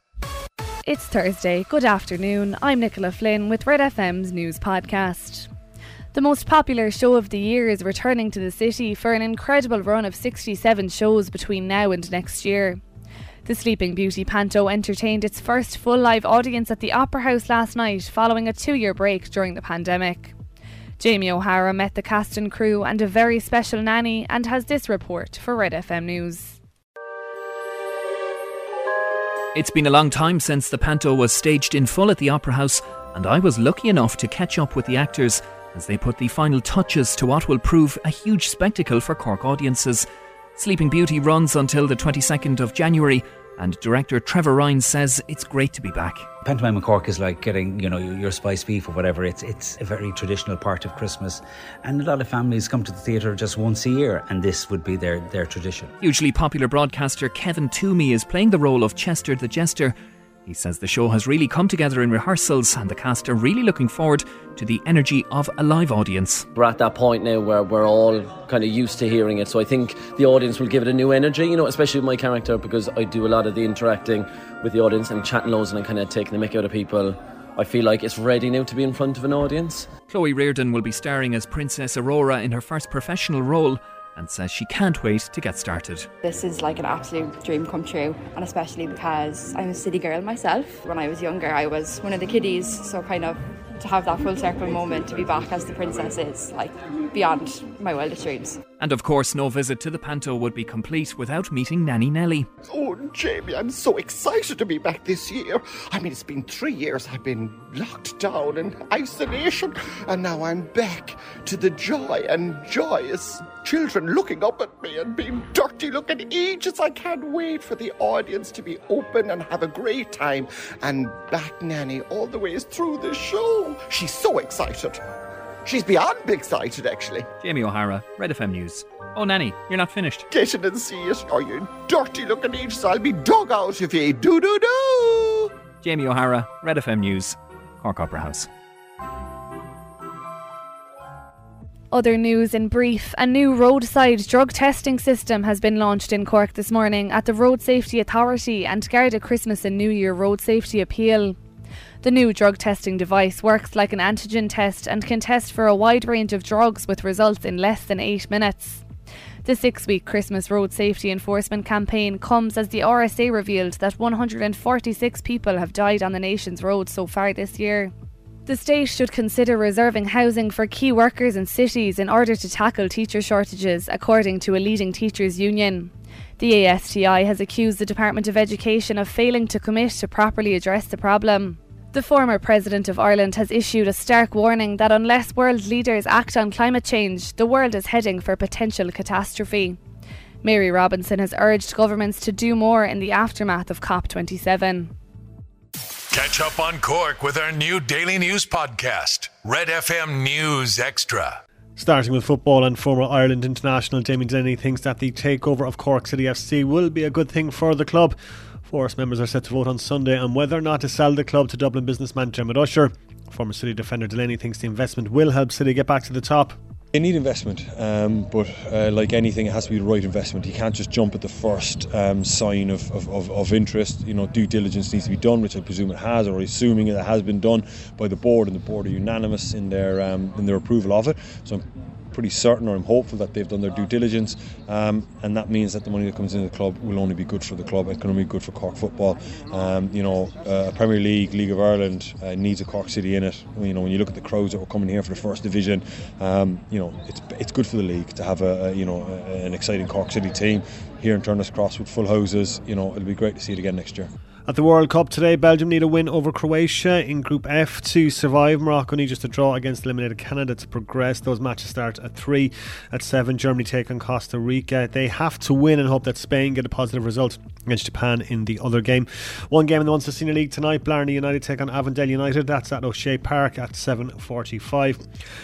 It's Thursday. Good afternoon. I'm Nicola Flynn with Red FM's news podcast. The most popular show of the year is returning to the city for an incredible run of 67 shows between now and next year. The Sleeping Beauty Panto entertained its first full live audience at the Opera House last night following a two year break during the pandemic. Jamie O'Hara met the cast and crew and a very special nanny and has this report for Red FM News. It's been a long time since the panto was staged in full at the Opera House, and I was lucky enough to catch up with the actors as they put the final touches to what will prove a huge spectacle for Cork audiences. Sleeping Beauty runs until the 22nd of January, and director Trevor Ryan says it's great to be back. Pantomime in Cork is like getting, you know, your spice beef or whatever. It's it's a very traditional part of Christmas, and a lot of families come to the theatre just once a year, and this would be their their tradition. Hugely popular broadcaster Kevin Toomey is playing the role of Chester the Jester. He says the show has really come together in rehearsals, and the cast are really looking forward to the energy of a live audience. We're at that point now where we're all kind of used to hearing it, so I think the audience will give it a new energy, you know, especially with my character because I do a lot of the interacting with the audience and chatting loads and I'm kind of taking the mick out of people. I feel like it's ready now to be in front of an audience. Chloe Reardon will be starring as Princess Aurora in her first professional role and says she can't wait to get started. This is like an absolute dream come true, and especially because I'm a city girl myself. When I was younger, I was one of the kiddies, so kind of to have that full circle moment to be back as the princess is like beyond my wildest dreams. And of course, no visit to the panto would be complete without meeting Nanny Nelly. Oh, Jamie, I'm so excited to be back this year. I mean, it's been three years I've been locked down in isolation, and now I'm back to the joy and joyous children looking up at me and being dirty looking ages. I can't wait for the audience to be open and have a great time. And back Nanny all the way through the show. She's so excited. She's beyond excited, actually. Jamie O'Hara, Red FM News. Oh, Nanny, you're not finished. Get in and see it, or you dirty looking ages. I'll be dug out if you do do do. Jamie O'Hara, Red FM News, Cork Opera House. Other news in brief a new roadside drug testing system has been launched in Cork this morning at the Road Safety Authority and Garda Christmas and New Year Road Safety Appeal. The new drug testing device works like an antigen test and can test for a wide range of drugs with results in less than eight minutes. The six week Christmas road safety enforcement campaign comes as the RSA revealed that 146 people have died on the nation's roads so far this year. The state should consider reserving housing for key workers in cities in order to tackle teacher shortages, according to a leading teachers' union. The ASTI has accused the Department of Education of failing to commit to properly address the problem. The former President of Ireland has issued a stark warning that unless world leaders act on climate change, the world is heading for potential catastrophe. Mary Robinson has urged governments to do more in the aftermath of COP27. Catch up on Cork with our new daily news podcast, Red FM News Extra. Starting with football and former Ireland international Damien Delaney thinks that the takeover of Cork City FC will be a good thing for the club. FORAS members are set to vote on Sunday on whether or not to sell the club to Dublin businessman Dermot Usher. Former City defender Delaney thinks the investment will help City get back to the top. They need investment, um, but uh, like anything, it has to be the right investment. You can't just jump at the first um, sign of, of, of, interest. You know, due diligence needs to be done, which I presume it has, or assuming it has been done by the board, and the board are unanimous in their um, in their approval of it. So I'm pretty certain or I'm hopeful that they've done their due diligence um, and that means that the money that comes into the club will only be good for the club. It can only be good for Cork football. Um, you know uh, Premier League League of Ireland uh, needs a Cork City in it. You know when you look at the crowds that were coming here for the first division um, you know it's it's good for the league to have a, a you know a, an exciting Cork City team here in Turner's Cross with full houses. You know it'll be great to see it again next year at the World Cup today, Belgium need a win over Croatia in Group F to survive. Morocco need just a draw against eliminated Canada to progress. Those matches start at 3. At 7, Germany take on Costa Rica. They have to win and hope that Spain get a positive result against Japan in the other game. One game in the Munster Senior League tonight. Blarney United take on Avondale United. That's at O'Shea Park at 7.45.